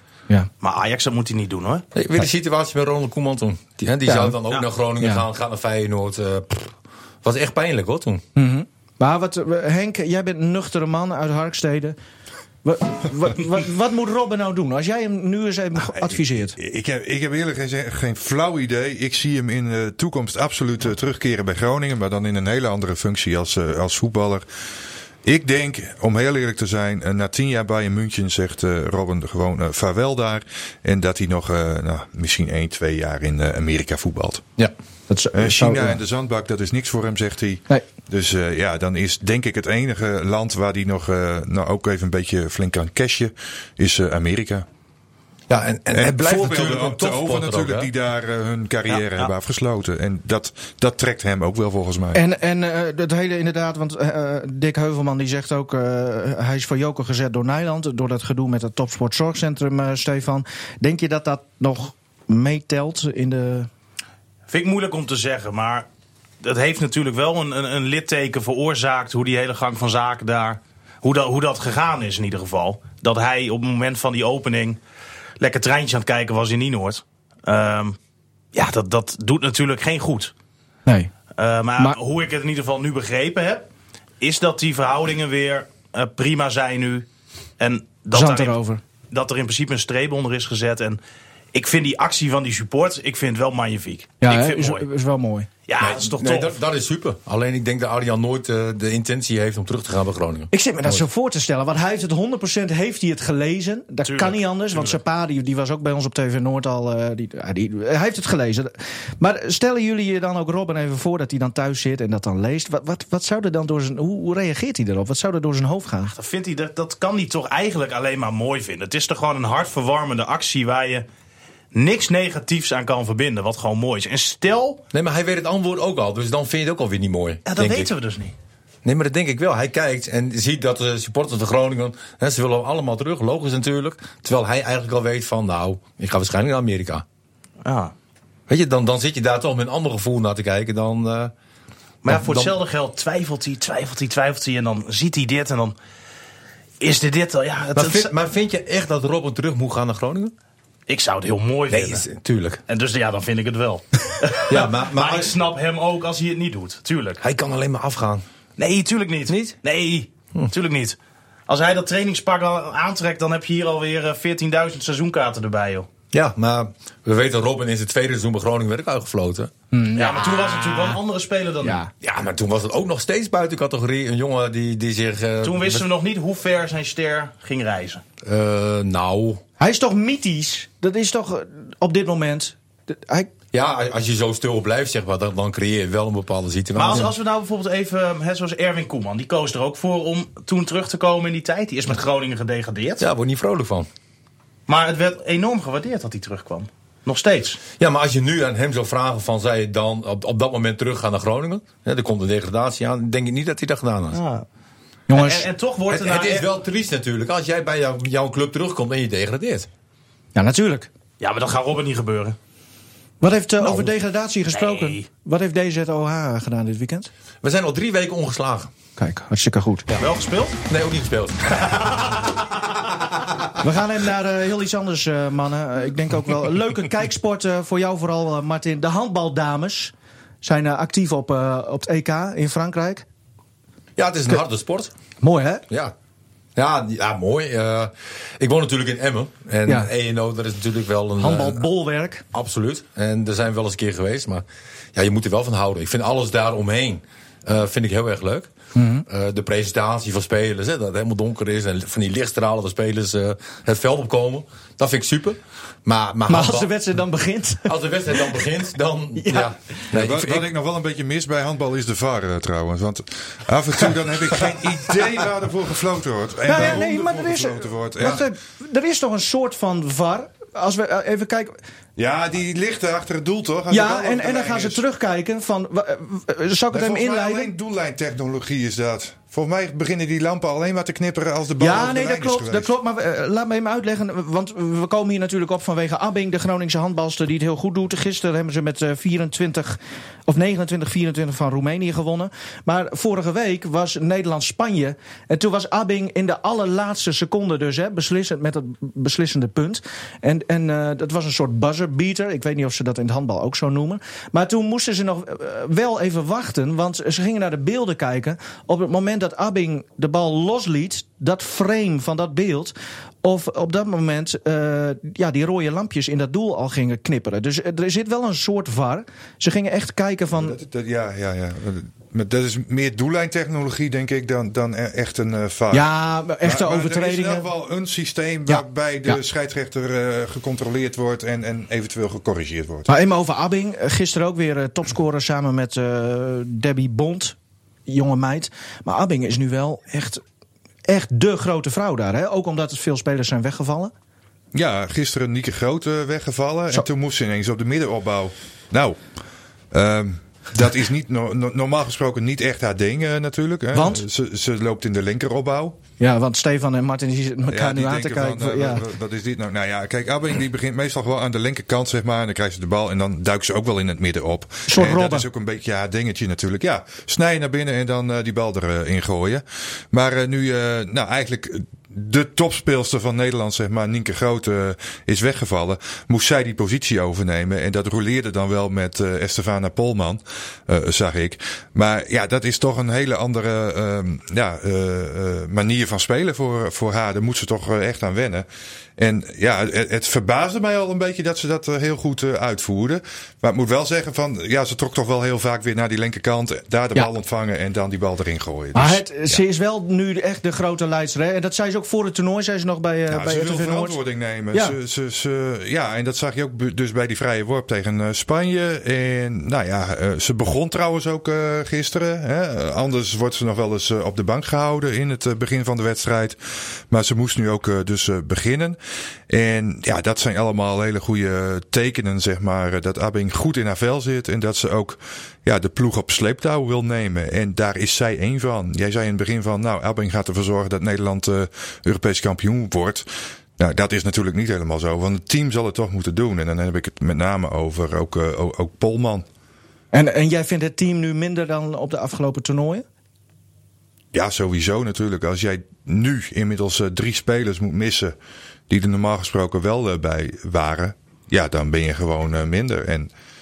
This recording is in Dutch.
Ja. Maar Ajax, dat moet hij niet doen hoor. Ik weet de situatie met Ronald Koeman toen. Die, hè, die Ja. zou dan ook Ja. naar Groningen Ja. gaan, gaat naar Feyenoord. eh, pff. was echt pijnlijk hoor toen. Maar wat, eh, Henk, jij bent een nuchtere man uit Harkstede. Wat, wat, wat, wat moet Robben nou doen? Als jij hem nu eens even adviseert. Ik, ik heb, ik heb eerlijk gezegd geen flauw idee. Ik zie hem in de toekomst absoluut eh, terugkeren bij Groningen. Maar dan in een hele andere functie als, eh, als voetballer. Ik denk, om heel eerlijk te zijn, eh, na tien jaar Bayern München zegt eh, Robin gewoon eh, vaarwel daar. En dat hij nog eh, nou, misschien één, twee jaar in eh, Amerika voetbalt. Ja. Dat, Eh, zou- China en de zandbak, dat is niks voor hem, zegt hij. Nee. Dus eh, ja, dan is denk ik het enige land waar hij nog eh, nou ook even een beetje flink kan cashen, is eh, Amerika. Ja, en, en, En het blijft voorbeelden natuurlijk ook een te over topsporter ook, natuurlijk, hè. die daar eh, hun carrière Ja, ja. hebben afgesloten. En dat, dat trekt hem ook wel volgens mij. En, en eh, dat hele inderdaad, want eh, eh, Dick Heuvelman die zegt ook... eh, hij is voor joker gezet door Nijland. Door dat gedoe met het Topsport Zorgcentrum, eh, Stefan. Denk je dat dat nog meetelt in de... Vind ik moeilijk om te zeggen, maar dat heeft natuurlijk wel een, een, een litteken veroorzaakt hoe die hele gang van zaken daar, hoe dat, hoe dat gegaan is in ieder geval. Dat hij op het moment van die opening lekker treintje aan het kijken was in Nienoord. Ehm ja, dat, dat doet natuurlijk geen goed. Nee. Eh, maar, Maar- hoe ik het in ieder geval nu begrepen heb, is dat die verhoudingen weer eh, prima zijn nu. En dat Zand daar in- erover. dat er in principe een streep onder is gezet. En ik vind die actie van die support, ik vind het wel magnifiek. Ja, ik hè, vind het is, mooi. is wel mooi. Ja, Nee, dat is toch nee, tof. dat, dat is super. Alleen ik denk dat Arjan nooit eh, de intentie heeft om terug te gaan bij Groningen. Ik zit me dat zo voor te stellen, want hij heeft het 100% heeft hij het gelezen. Dat Tuurlijk, kan niet anders, want zijn pa die, die was ook bij ons op TV Noord al. eh, die, ah, die, hij heeft het gelezen. Maar stellen jullie je dan ook Robin even voor dat hij dan thuis zit en dat dan leest. Wat, wat, wat zou er dan door zijn. Hoe, hoe reageert hij erop? Wat zou er door zijn hoofd gaan? Dat, vindt hij, dat, dat kan hij toch eigenlijk alleen maar mooi vinden. Het is toch gewoon een hartverwarmende actie waar je niks negatiefs aan kan verbinden. Wat gewoon mooi is. En stel, Nee, maar hij weet het antwoord ook al. Dus dan vind je het ook alweer niet mooi. ja, dat denk weten ik. we dus niet. Nee, maar dat denk ik wel. Hij kijkt en ziet dat de supporters van Groningen... Hè, ze willen hem allemaal terug, logisch natuurlijk. Terwijl hij eigenlijk al weet van... nou, ik ga waarschijnlijk naar Amerika. Ja. Weet je, dan, dan zit je daar toch met een ander gevoel naar te kijken dan... eh, Maar ja, dan- voor dan- hetzelfde geld twijfelt hij, twijfelt hij, twijfelt hij. En dan ziet hij dit en dan is dit dit. al. Ja, het, Maar, het- vind, maar vind je echt dat Robin terug moet gaan naar Groningen? ik zou het heel mooi Nee, vinden. is- tuurlijk. En dus ja, dan vind ik het wel. Ja, maar, Maar maar ik snap hem ook als hij het niet doet. Tuurlijk. hij kan alleen maar afgaan. Nee, tuurlijk niet. Niet? Nee, Hm. tuurlijk niet. Als hij dat trainingspak al aantrekt, dan heb je hier alweer eh, 14.000 seizoenkaarten erbij, joh. Ja, maar we weten Robin in zijn tweede seizoen bij Groningen werd ook uitgefloten. Ja, maar toen was het natuurlijk wel een andere speler dan nu. Ja, maar toen was het ook nog steeds buiten categorie. Een jongen die, die zich... eh, Toen wisten we nog niet hoe ver zijn ster ging reizen. eh, nou, Hij is toch mythisch? Dat is toch eh, op dit moment. de- Hij, Ja, als je zo stil blijft, zeg maar, dan, dan creëer je wel een bepaalde situatie. Maar als, als we nou bijvoorbeeld even, hè, zoals Erwin Koeman, die koos er ook voor om toen terug te komen in die tijd. Die is met Groningen gedegradeerd. Ja, daar word je niet vrolijk van. Maar het werd enorm gewaardeerd dat hij terugkwam. Nog steeds. Ja, maar als je nu aan hem zou vragen van zij je dan op, op dat moment teruggaan naar Groningen, hè, er komt een degradatie aan, denk ik niet dat hij dat gedaan had. ah. Jongens, En, en toch wordt Dus Het, er het nou is echt- wel triest natuurlijk als jij bij jouw- jouw club terugkomt en je degradeert. ja natuurlijk. Ja, maar dat gaat Robert niet gebeuren. Wat heeft eh, over degradatie gesproken? Nou, nee. Wat heeft DZOH gedaan dit weekend? We zijn al drie weken ongeslagen. Kijk, hartstikke goed. Wel gespeeld? Nee, ook niet gespeeld. We gaan even naar eh, heel iets anders, eh, mannen. Eh, ik denk ook wel een leuke kijksport eh, voor jou vooral, eh, Martin. De handbaldames zijn eh, actief op, eh, op het EK in Frankrijk. Ja, het is een harde sport. Mooi, Eh, hè? Ja. Ja, ja mooi. Eh, ik woon natuurlijk in Emmen. En Ja. ENO, dat is natuurlijk wel een... eh, Handbalbolwerk. Absoluut. En daar zijn we wel eens een keer geweest. Maar ja, je moet er wel van houden. Ik vind alles daaromheen eh vind ik heel erg leuk. Mhm. Eh, de presentatie van spelers, hè, dat het helemaal donker is. En van die lichtstralen van spelers eh, het veld opkomen. Dat vind ik super. Maar, maar, Maar als de wedstrijd dan begint... als de wedstrijd dan begint, dan... Ja. Nee, ik- Wat, wat ik, nog wel een beetje mis bij handbal is de VAR eh, trouwens. Want af en toe dan heb ik geen idee waar ervoor gefloten wordt. En Nou ja, waarom nee, maar ervoor er is, eh, gefloten wordt. Wacht Ja. even, er is toch een soort van var. Als we eh, even kijken. Ja, die ligt daar achter het doel toch? Als de bal Ja, over en, de en dan lijn gaan ze is. terugkijken van. wa- eh, eh, Zal ik Nee, het even volgens mij inleiden? alleen doellijntechnologie is dat. Volgens mij beginnen die lampen alleen maar te knipperen als de bal over Ja, de nee, dat lijn is klopt. Dat geweest. klopt maar eh, laat me even uitleggen. Want we komen hier natuurlijk op vanwege Abbing, de Groningse handbalster, die het heel goed doet. Gisteren hebben ze met eh, 24 of 29, 24 van Roemenië gewonnen. Maar vorige week was Nederland-Spanje. En toen was Abbing in de allerlaatste seconde, dus hè, beslissend met het beslissende punt. En, en eh, dat was een soort buzzerbeater. Ik weet niet of ze dat in het handbal ook zo noemen. Maar toen moesten ze nog eh, wel even wachten. Want ze gingen naar de beelden kijken. Op het moment dat Abbing de bal losliet, dat frame van dat beeld. Of op dat moment eh, ja, die rode lampjes in dat doel al gingen knipperen. Dus eh, er zit wel een soort var. Ze gingen echt kijken van. Dat- dat- ja, ja, ja. Maar dat is meer doellijntechnologie, denk ik, dan, dan e- echt een eh, VAR. Ja, Maar- echte maar Er overtredingen. is wel een systeem Ja. waarbij de Ja. scheidsrechter eh, gecontroleerd wordt en, en eventueel gecorrigeerd wordt. Maar even over Abbing. Eh, Gisteren ook weer eh, topscorer samen met eh, Debbie Bond. Jonge meid. Maar Abbing is nu wel echt, echt de grote vrouw daar. Hè? Ook omdat veel spelers zijn weggevallen. Ja, gisteren Nieke Groot eh, weggevallen. Zo. En toen moest ze ineens op de middenopbouw. Nou, ehm, dat is niet no- no- normaal gesproken niet echt haar ding eh, natuurlijk. Hè. Want? Ze, ze loopt in de linkeropbouw. Ja, want Stefan en Martin die zitten elkaar nu die aan te denken kijken. van, eh, ja. wat- wat is dit nou? Nou ja, kijk, Abbing die begint meestal gewoon aan de linkerkant, zeg maar. En dan krijgt ze de bal en dan duikt ze ook wel in het midden op. soort en Robben. dat is ook een beetje haar dingetje natuurlijk. Ja, snijden naar binnen en dan eh, die bal erin gooien. Maar eh, nu, eh, nou eigenlijk... De topspeelster van Nederland, zeg maar, Nienke Groot, eh, is weggevallen. Moest zij die positie overnemen. En dat roleerde dan wel met eh Estefana Polman, eh, zag ik. Maar ja, dat is toch een hele andere ehm, ja, eh, eh, manier van spelen voor, voor haar. Daar moet ze toch eh, echt aan wennen. En ja, het, het verbaasde mij al een beetje dat ze dat eh, heel goed eh, uitvoerden. Maar ik moet wel zeggen van, ja, ze trok toch wel heel vaak weer naar die linkerkant. Daar de Ja. bal ontvangen en dan die bal erin gooien. Maar Dus, het, eh, ze is wel nu echt de grote leidster. Hè? En dat zei ze ook voor het toernooi. Zei ze nog bij, eh ja, bij nou, ze wil RTV Noord. verantwoording nemen. Ja. Ze, ze, ze- ja, en dat zag je ook bu- dus bij die vrije worp tegen eh, Spanje. En nou ja, eh, ze begon trouwens ook eh, gisteren. Hè. Eh, Anders wordt ze nog wel eens eh, op de bank gehouden in het eh, begin van de wedstrijd. Maar ze moest nu ook eh, dus eh, beginnen. En ja, dat zijn allemaal hele goede tekenen, zeg maar. eh, Dat Abing goed in haar vel zit en dat ze ook ja, de ploeg op sleeptouw wil nemen. En daar is zij één van. Jij zei in het begin van, nou, Abing gaat ervoor zorgen dat Nederland eh, Europees kampioen wordt. Nou, dat is natuurlijk niet helemaal zo. Want het team zal het toch moeten doen. En dan heb ik het met name over ook, eh, ook, ook Polman. En, en jij vindt het team nu minder dan op de afgelopen toernooien? Ja, sowieso natuurlijk. Als jij nu inmiddels eh, drie spelers moet missen. die er normaal gesproken wel eh, bij waren. ja, dan ben je gewoon eh, minder. En